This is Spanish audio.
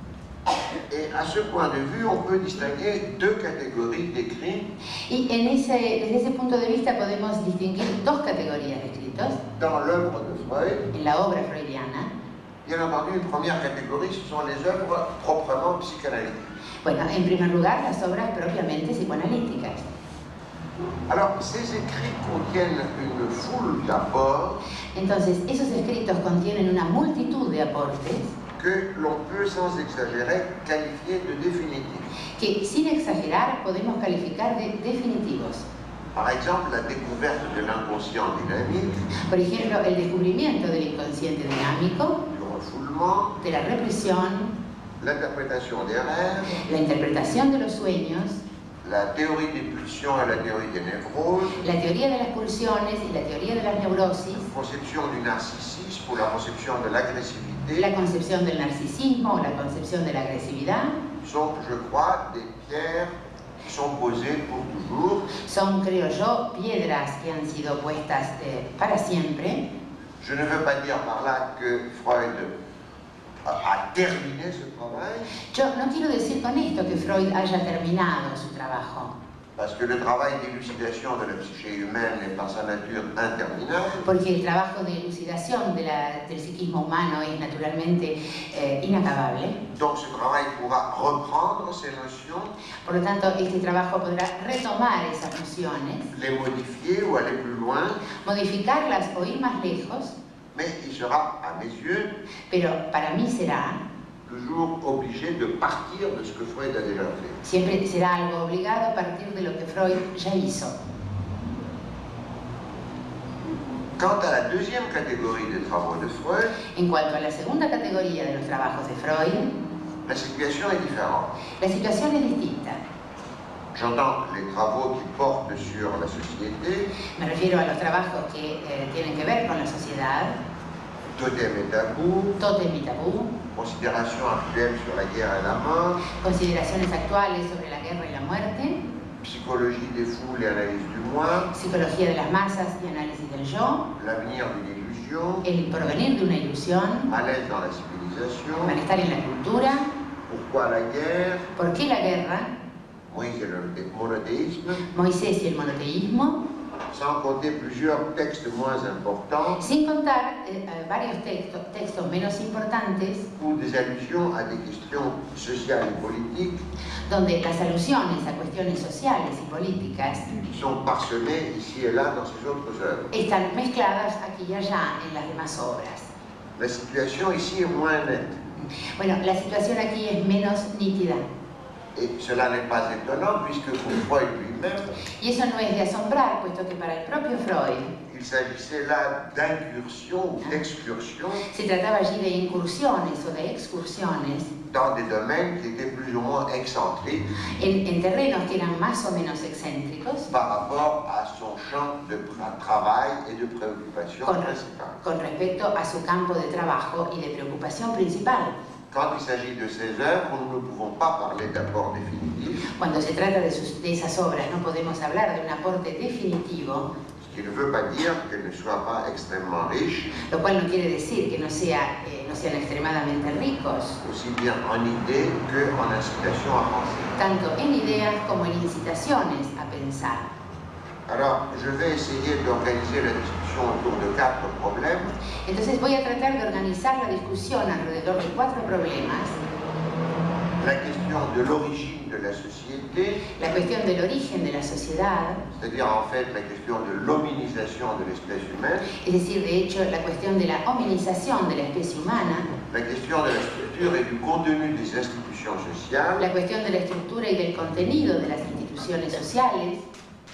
Et à ce point de vue, on peut distinguer deux catégories d'écrits Y en ese, desde ese punto de vista podemos distinguir dos categorías de escritos dans l'œuvre de Freud. en la obra freudiana. Bien entendu, une première catégorie, ce sont les œuvres proprement psychanalytiques. Bueno, en primer lugar, las obras propiamente psicoanalíticas. Alors, ces écrits contiennent une foule d'apports Entonces, esos escritos contienen una multitud de aportes que l'on peut sans exagérer qualifier de définitifs. que, sin exagerar, podemos calificar de definitivos. Par exemple, la découverte de l'inconscient dynamique, Por ejemplo, el descubrimiento del inconsciente dinámico, refoulement, de la represión, l'interprétation des rêves, la interpretación de los sueños, la théorie des pulsions et la théorie des névroses, la teoría de las pulsiones y la teoría de las neurosis, conception du narcissisme ou la conception de l'agressivité, la concepción del narcisismo o la concepción de la agresividad, sont, je crois, des pierres qui sont posées pour toujours. son, creo yo, piedras que han sido puestas eh, para siempre. Je ne veux pas dire par là que Freud a, a terminé ce travail, Yo no quiero decir con esto que Freud haya terminado su trabajo, parce que le travail d'élucidation de la psyché humaine est par sa nature interminable. porque el trabajo de elucidación de la- del psiquismo humano es naturalmente eh, inacabable. Donc ce travail pourra reprendre ces notions, Por lo tanto, este trabajo podrá retomar esas nociones, les modifier ou aller plus loin, modificarlas o ir más lejos, mais il sera, à mes yeux, pero para mí será, toujours obligé de partir de ce que Freud a déjà fait. siempre será algo obligado a partir de lo que Freud ya hizo. Quant à la deuxième catégorie des travaux de Freud, En cuanto a la segunda categoría de los trabajos de Freud, la situation est différente. la situación es distinta. J'entends les travaux qui portent sur la société, Me refiero a los trabajos que eh, tienen que ver con la sociedad, totem et tabou, Totem y Tabú, considérations actuelles sur la guerre et la mort, consideraciones actuales sobre la guerra y la muerte, psychologie des foules et analyse du moi, psicología de las masas y análisis del yo, l'avenir d'une illusion, el de una ilusión, à l'aise dans la civilisation, malestar en la cultura, pourquoi la guerre, por qué la guerra, Moïse et le monothéisme, Moisés y el monoteísmo, sans compter plusieurs textes moins importants sin contar eh, varios textos, textos menos importantes ou des allusions à des questions sociales et politiques donde las alusiones a cuestiones sociales y políticas sont parsemées ici et là dans ces autres œuvres. están mezcladas aquí y allá en las demás obras. La situation ici est moins nette. Bueno, la situación aquí es menos nítida Et cela n'est pas étonnant puisque pour Freud lui-même, y eso no es de asombrar, puesto que para el propio Freud il s'agissait là d'incursions ou d'excursions se trataba allí de incursiones o de excursiones dans des domaines qui étaient plus ou moins excentriques en, en terrenos que eran más o menos excéntricos par rapport à son champ de tra- travail et de préoccupation con, principale. con respecto a su campo de trabajo y de preocupación principal. Quand il s'agit de ces œuvres, nous ne pouvons pas parler d'apport définitif, Cuando se trata de, sus- de esas obras no podemos hablar de un aporte definitivo, ce qui ne veut pas dire qu'elles ne soient pas extrêmement riches, lo cual no quiere decir que no, sea, eh, no sean extremadamente ricos, aussi bien en idées qu'en incitation à penser. tanto en ideas como en incitaciones a pensar. Alors, je vais essayer d'organiser la discussion Entonces voy a tratar de organizar la discusión alrededor de cuatro problemas. La question de l'origine de la société, La cuestión del origen de la sociedad, c'est-à-dire en fait la question de l'hominisation de l'espèce humaine, es decir, de hecho, la cuestión de la hominización de la especie humana, de sociales, la cuestión de la estructura y del contenido de las instituciones sociales,